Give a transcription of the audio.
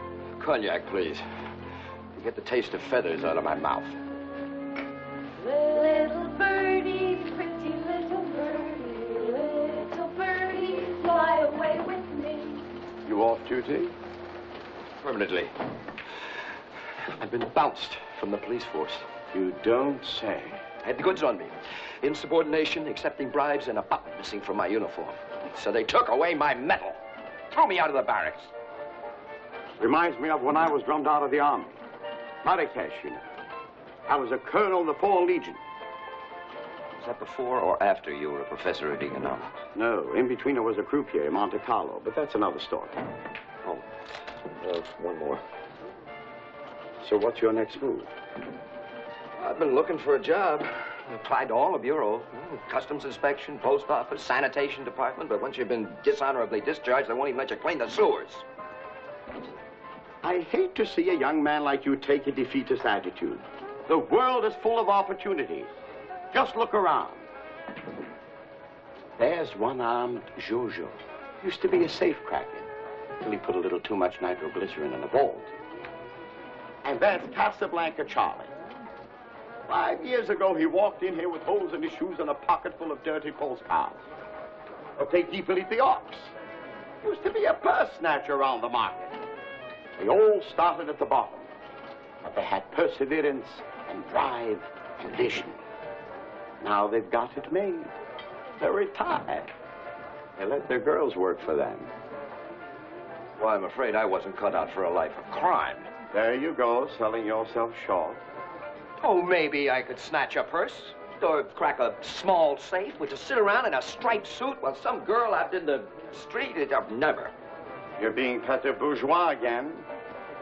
Cognac, please. You get the taste of feathers out of my mouth. Little birdie, pretty little birdie, little birdie, fly away with me. You off duty? Permanently. I've been bounced from the police force. You don't say. I Had the goods on me. Insubordination, accepting bribes, and a button missing from my uniform. So they took away my medal. Threw me out of the barracks. Reminds me of when I was drummed out of the army. Marrakesh, you know. I was a colonel in the Foreign Legion. Was that before or after you were a professor at Economics? No, in between I was a croupier in Monte Carlo, but that's another story. Oh, uh, one more. So what's your next move? I've been looking for a job. Applied to all the bureaus. Hmm, Customs inspection, post office, sanitation department, but once you've been dishonorably discharged, they won't even let you clean the sewers. I hate to see a young man like you take a defeatist attitude. The world is full of opportunities. Just look around. There's one-armed Jojo. Used to be a safecracker. Till he put a little too much nitroglycerin in a vault. And there's Casablanca Charlie. Five years ago, he walked in here with holes in his shoes and a pocket full of dirty postcards. Or take the Ox. Used to be a purse snatcher around the market. They all started at the bottom. But they had perseverance and drive and vision. Now they've got it made. They're retired. They let their girls work for them. Well, I'm afraid I wasn't cut out for a life of crime. There you go, selling yourself short. Oh, maybe I could snatch a purse or crack a small safe, but to sit around in a striped suit while some girl out in the street, it, I've never. You're being petit bourgeois again.